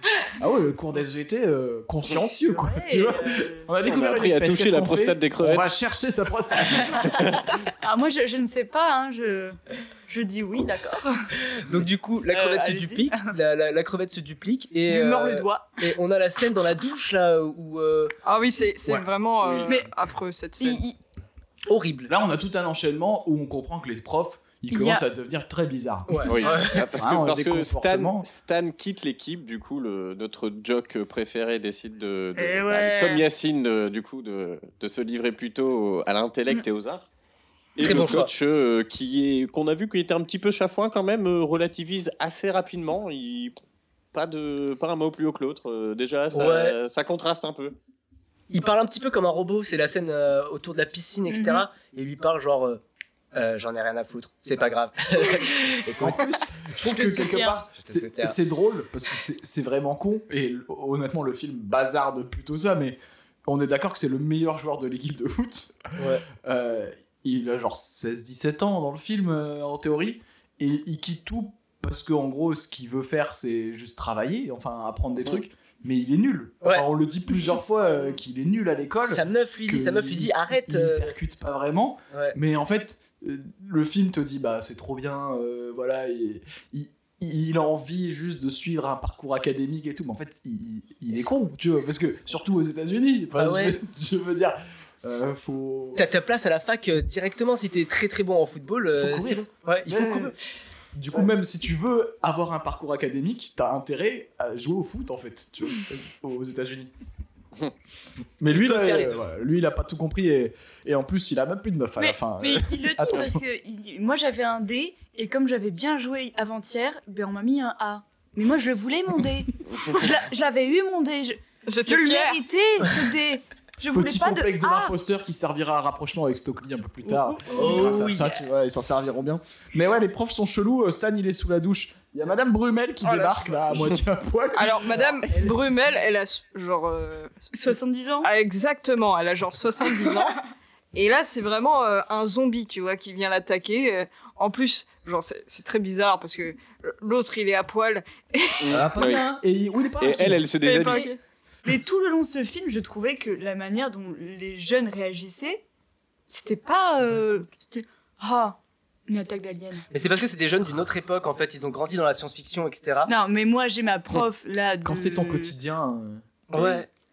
ah ouais, le cours d'SVT, euh, consciencieux quoi. Ouais, Tu vois euh, on a On a découvert une appris à espèce, toucher qu'est-ce la qu'on prostate fait des On crevettes. va chercher sa prostate. Ah, moi, je, je ne sais pas, hein, je, je dis oui, d'accord. Donc du coup la Euh, crevette se allez-y. duplique, la, la- la crevette se duplique Il et me mord euh, le doigt. Et on a la scène dans la douche là où euh, Ah oui, c'est c'est Ouais. vraiment euh, Oui. Mais- affreux cette scène. Il- il- horrible. Là, on a tout un enchaînement où on comprend que les profs, Il ils y a- commencent à devenir très bizarres. Ouais. Oui, Ouais. Ah, parce Ah, on que, a parce des que Stan, comportements. Stan quitte l'équipe, du coup, le, notre jock préféré décide de, de- Eh bah, ouais. comme Yacine, de- du coup, de, de se livrer plutôt au- à l'intellect et aux arts. Et Très le bon choix. coach, euh, qui est, qu'on a vu qu'il était un petit peu chafouin quand même, euh, relativise assez rapidement. Il, pas, de, pas un mot plus haut que l'autre. euh, déjà, ça, ça contraste un peu. Il parle un petit peu comme un robot, c'est la scène euh, autour de la piscine, etc. Et il lui parle genre euh, euh, j'en ai rien à foutre, c'est pas grave. Et En qu'on- plus, je trouve Je que te quelque soutiens. part, Je te c'est soutiens. c'est drôle parce que c'est- c'est vraiment con. Et l- honnêtement, le film bazarde plutôt ça, mais on est d'accord que c'est le meilleur joueur de l'équipe de foot. Ouais. Euh, il a genre 16-17 ans dans le film, euh, en théorie, et il quitte tout parce qu'en gros, ce qu'il veut faire, c'est juste travailler, enfin apprendre des Mhm. trucs. Mais il est nul. Ouais. Enfin, on le dit plusieurs fois euh, qu'il est nul à l'école. Sa meuf lui dit, que sa meuf lui dit, il- arrête. Il euh, percute pas vraiment. ouais. Mais en fait, euh, le film te dit, bah, c'est trop bien, euh, voilà, et- il, il a envie juste de suivre un parcours académique et tout, mais en fait, il, il est con, tu vois, parce que, surtout aux États-Unis, enfin, Ah ouais. je, veux, je veux dire, euh, faut. T'as ta place à la fac euh, directement si t'es très très bon en football. euh, Faut courir. c'est bon. Ouais, il faut Ouais. courir. Du coup, même si tu veux avoir un parcours académique, t'as intérêt à jouer au foot, en fait, tu vois, aux États-Unis. Mais lui, peut là, faire les euh, deux. voilà, lui, il a pas tout compris, et, et en plus, il a même plus de meuf à la fin. Mais il le dit parce Attention. que il- moi j'avais un D et comme j'avais bien joué avant-hier, ben on m'a mis un A. Mais moi je le voulais mon D. Je l'a- je l'avais eu mon D. Je, je J'étais le fière. méritais ce D. Je voulais Petit pas de Ah complexe de, A. l'imposteur qui servira à rapprochement avec Stockley un peu plus tard. Oh grâce à oui. ça, tu vois, ils s'en serviront bien. Mais ouais, les profs sont chelous. euh, Stan, il est sous la douche. Il y a Madame Brumel qui Oh là débarque là, à moitié à poil. Alors, Madame Brumel, elle a s- genre. euh, 70 ans. ah, exactement, elle a genre 70 ans. Et là, c'est vraiment euh, un zombie, tu vois, qui vient l'attaquer. euh, en plus, genre, c'est c'est très bizarre parce que l'autre, il est à poil. Ah, pas Oui. Et il- où il est Oh, pas Et inquiet. elle, elle se Et déshabille. pas- Mais tout le long de ce film, je trouvais que la manière dont les jeunes réagissaient, c'était pas. euh, c'était. Ah, une attaque d'alien. Mais c'est parce que c'est des jeunes d'une autre époque en fait, ils ont grandi dans la science-fiction, etc. Non, mais moi j'ai ma prof là. de- Ah. Quand c'est ton quotidien. euh, Ouais.